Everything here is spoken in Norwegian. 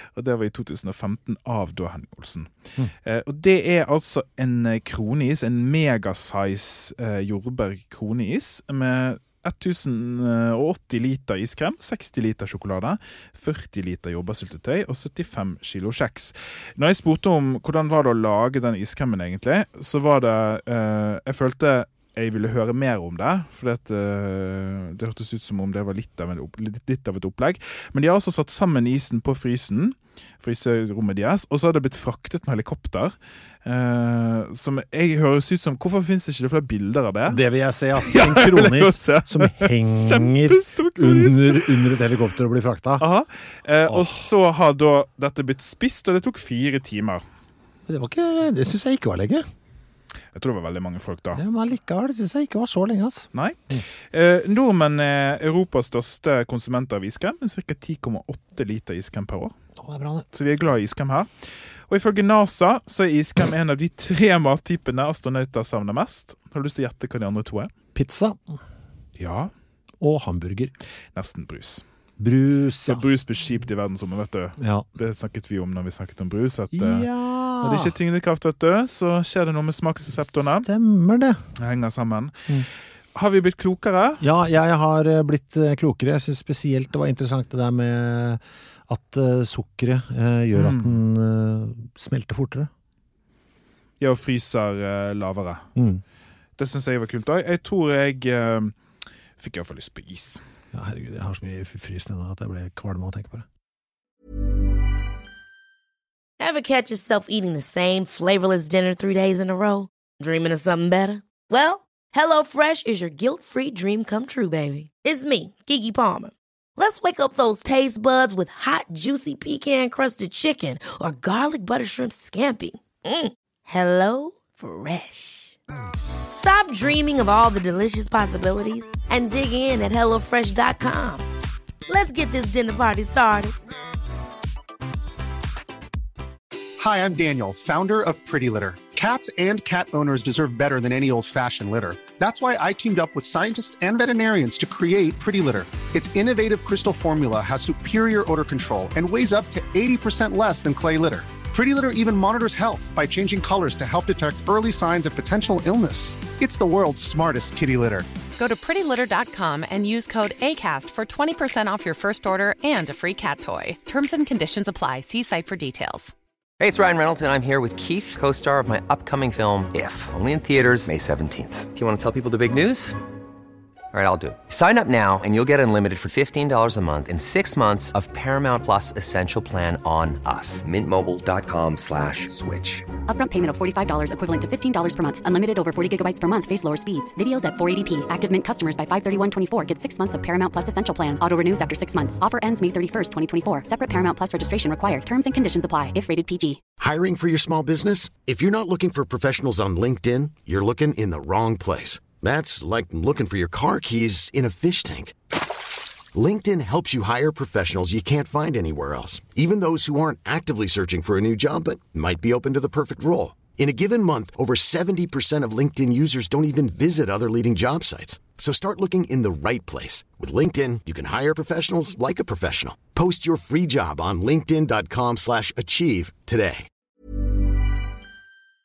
Og det var i 2015 av da Henning Olsen. Eh, og det er altså en eh, kroneis, en megasize eh, jordbærkroneis med 1080 liter iskrem, 60 liter sjokolade, 40 liter jordbærsyltetøy og 75 kilo kjeks. Når jeg spurte om hvordan var det å lage den iskremen egentlig, så var det eh, Jeg følte jeg ville høre mer om det, for det, det hørtes ut som om det var litt av, en opp, litt, litt av et opplegg. Men de har altså satt sammen isen på frysen, fryserommet deres, og så har det blitt fraktet med helikopter. eh, som jeg høres ut som Hvorfor fins det ikke det flere bilder av det? Det vil jeg se, ass. Ja, En jeg vil jo kronis se. som henger Kjempestor kronis. under, under et helikopter og blir frakta. Aha. Eh, og så har da dette blitt spist, og det tok fire timer. Det, var ikke, det syns jeg ikke var lenge. Jeg tror det var veldig mange folk da. Ja, Mm. men likevel, det syns jeg ikke var så lenge, ass. Nei. Eh, nordmenn er Europas største konsumenter av iskrem, med ca. 10,8 liter iskrem per år. Å, det er bra, det. Så vi er glad i iskrem her. Og ifølge NASA så er iskrem en av de tre mattypene astronauter savner mest. Har du lyst til å gjette hva de andre to er? Pizza Ja, og hamburger. nesten brus. Brus, Det ja. er brus blir kjipt i verdensrommet, vet du. Ja. Det snakket vi om når vi snakket om brus. at... eh, Når det ja. ikke er tyngdekraft, vet du, så skjer det noe med smaksreseptorene. Stemmer det. Det henger sammen. Mm. Har vi blitt klokere? Ja, jeg har eh, blitt eh, klokere. Jeg syns spesielt det var interessant det der med at eh, sukkeret eh, gjør at den eh, smelter fortere. Ja, og fryser eh, lavere. Mm. Det syns jeg var kult òg. Jeg tror jeg eh, fikk iallfall lyst på is. Ja, herregud, jeg har så mye frysende nå at jeg ble kvalm av å tenke på det. Ever catch yourself eating the same flavorless dinner three days in a row? Dreaming of something better? Well, HelloFresh is your guilt free dream come true, baby. It's me, Kiki Palmer. Let's wake up those taste buds with hot, juicy pecan crusted chicken or garlic butter shrimp scampi. Mm. Hello Fresh. Stop dreaming of all the delicious possibilities and dig in at HelloFresh.com. Let's get this dinner party started. Hi, I'm Daniel, founder of Pretty Litter. Cats and cat owners deserve better than any old fashioned litter. That's why I teamed up with scientists and veterinarians to create Pretty Litter. Its innovative crystal formula has superior odor control and weighs up to 80% less than clay litter. Pretty Litter even monitors health by changing colors to help detect early signs of potential illness. It's the world's smartest kitty litter. Go to prettylitter.com and use code ACAST for 20% off your first order and a free cat toy. Terms and conditions apply. See site for details. Hey, it's Ryan Reynolds, and I'm here with Keith, co star of my upcoming film, If, only in theaters, May 17th. Do you want to tell people the big news? All right, I'll do it. Sign up now and you'll get unlimited for $15 a month in six months of Paramount Plus Essential Plan on us. Mintmobile.com slash switch. Upfront payment of $45 equivalent to $15 per month. Unlimited over 40 gigabytes per month. Face lower speeds. Videos at 480p. Active Mint customers by 531.24 get six months of Paramount Plus Essential Plan. Auto renews after six months. Offer ends May 31st, 2024. Separate Paramount Plus registration required. Terms and conditions apply if rated PG. Hiring for your small business? If you're not looking for professionals on LinkedIn, you're looking in the wrong place. That's like looking for your car keys in a fish tank. LinkedIn helps you hire professionals you can't find anywhere else, even those who aren't actively searching for a new job but might be open to the perfect role. In a given month, over 70% of LinkedIn users don't even visit other leading job sites. So start looking in the right place. With LinkedIn, you can hire professionals like a professional. Post your free job on linkedin.com/achieve slash achieve today.